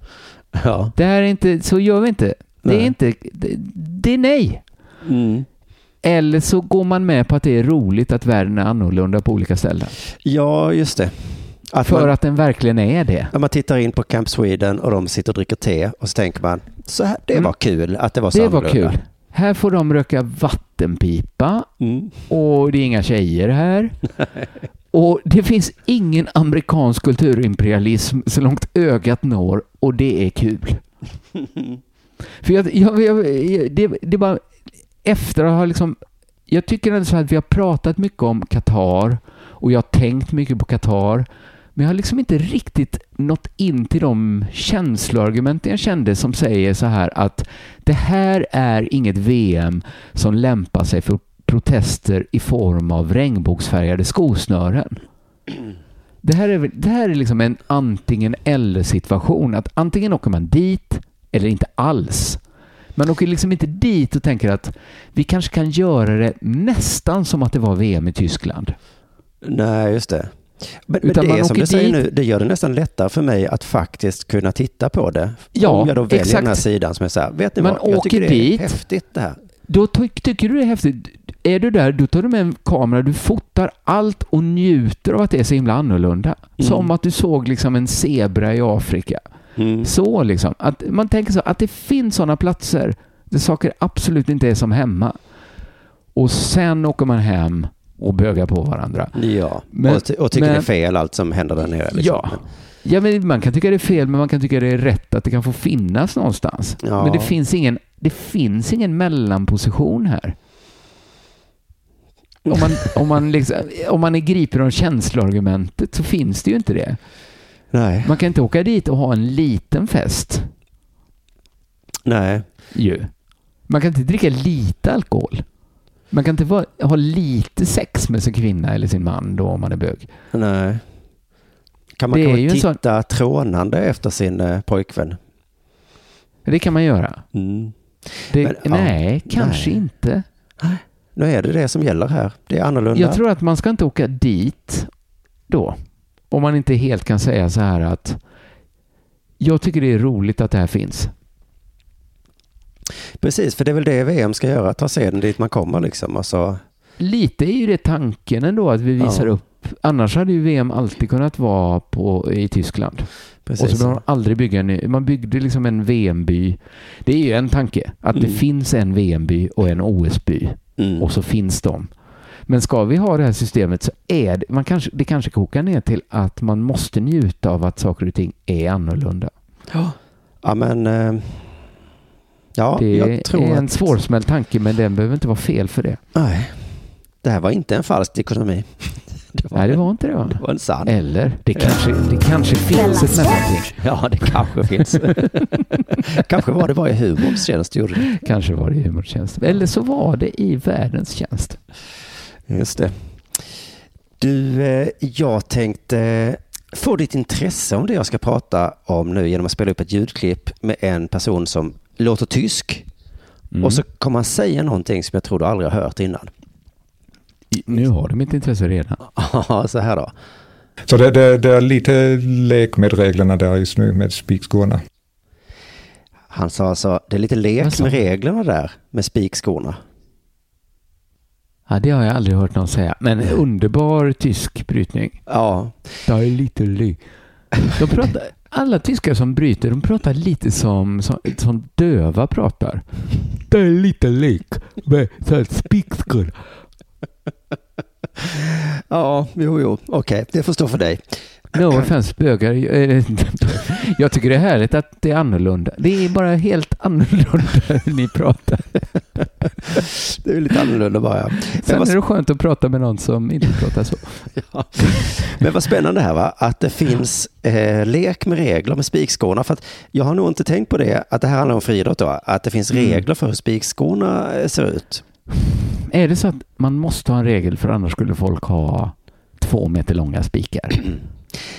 Ja. Det här är inte, så gör vi inte. Det är inte, det, det är nej. Mm. Eller så går man med på att det är roligt att världen är annorlunda på olika ställen. Ja, just det. Att För man, att den verkligen är det. när man tittar in på Camp Sweden och de sitter och dricker te och så tänker man, så här, det Mm. var kul att det var så Det var kul. Här får de röka vattenpipa Mm. och det är inga tjejer här. Och det finns ingen amerikansk kulturimperialism så långt ögat når och det är kul. För jag, jag, jag, det, det är bara efter att ha liksom jag tycker ändå så att vi har pratat mycket om Qatar och jag har tänkt mycket på Qatar. Men jag har liksom inte riktigt nått in till de känsloargumenten jag kände som säger så här att det här är inget VM som lämpar sig för protester i form av regnbågsfärgade skosnören. Det här är, det här är liksom en antingen eller situation. Att antingen åker man dit eller inte alls. Man åker liksom inte dit och tänker att vi kanske kan göra det nästan som att det var VM i Tyskland. Nej, just det. Men, men Utan det man är som du säger dit- nu, det gör det nästan lättare för mig att faktiskt kunna titta på det. Ja, Om jag då väljer exakt. den här sidan som är så här, vet ni Man vad, jag tycker det är dit. häftigt det här. Då ty tycker du det är häftigt. Är du där, då tar du med en kamera, du fotar allt och njuter av att det är så himla annorlunda. Mm. Som att du såg liksom en zebra i Afrika. Mm. Så liksom. Att man tänker så att det finns sådana platser där saker absolut inte är som hemma. Och sen åker man hem och bögar på varandra. Ja, Men- och, ty- och tycker men- det är fel allt som händer där nere. Liksom. Ja. Ja, men man kan tycka det är fel, men man kan tycka det är rätt att det kan få finnas någonstans. Ja. Men det finns ingen, det finns ingen mellanposition här. Om man, om, man liksom, om man är gripen av känsloargumentet så finns det ju inte det. Nej. Man kan inte åka dit och ha en liten fest. Nej. Ju. Man kan inte dricka lite alkohol. Man kan inte vara, ha lite sex med sin kvinna eller sin man då om man är bög. Nej. Kan man Det är kanske ju en sån- titta trånande efter sin eh, pojkvän? Det kan man göra. Mm. Det, Men, ja, nej, kanske nej. inte. Nu är det det som gäller här. Det är annorlunda. Jag tror att man ska inte åka dit då. Om man inte helt kan säga så här att jag tycker det är roligt att det här finns. Precis, för det är väl det VM ska göra. Ta seden dit man kommer liksom. Och så... Lite är ju det tanken ändå att vi visar Ja. upp. Annars hade ju VM alltid kunnat vara på, i Tyskland. Precis. Och så behöver man aldrig bygga en ny. Man byggde liksom en VM-by. Det är ju en tanke. Att det Mm. finns en VM-by och en OS-by. Mm. Och så finns de. Men ska vi ha det här systemet så är det, man kanske, det kanske kokar ner till att man måste njuta av att saker och ting är annorlunda. Ja, men... Ja, det jag tror är en att... svårsmält tanke men den behöver inte vara fel för det. Nej, det här var inte en falsk ekonomi. Det Nej, det var inte det va? Det var en sann. Eller, det kanske, det kanske finns ett mellanting. Ja, det kanske finns. kanske var det bara i humorns tjänst gjorde det. Kanske var det i humorns tjänst. Eller så var det i världens tjänst. Just det. Du, eh, jag tänkte få ditt intresse om det jag ska prata om nu genom att spela upp ett ljudklipp med en person som låter tysk. Mm. Och så kommer han säga någonting som jag tror du aldrig har hört innan. Nu har du mitt intresse redan. Ja, så här då. Så det, det, det är lite lek med reglerna där just nu med spikskorna. Han sa alltså, det är lite lek med reglerna där med spikskorna. Ja, det har jag aldrig hört någon säga. Men underbar tysk brytning. Ja, Det är lite ly. De pratar, alla tyskar som bryter, de pratar lite som, som, som döva pratar. Det är lite lik med spikskor. ja, jo, jo, okej, det får stå för dig. No offense bögar. Eh, Jag tycker det är härligt att det är annorlunda. Det är bara helt annorlunda hur ni pratar. Det är lite annorlunda bara. Sen vad- är det skönt att prata med någon som inte pratar så. Ja. Men vad spännande här va, att det finns eh, lek med regler med spikskorna. För att jag har nog inte tänkt på det, att det här handlar om friidrott då, att det finns Mm. regler för hur spikskorna eh, ser ut. Är det så att man måste ha en regel för annars skulle folk ha två meter långa spikar?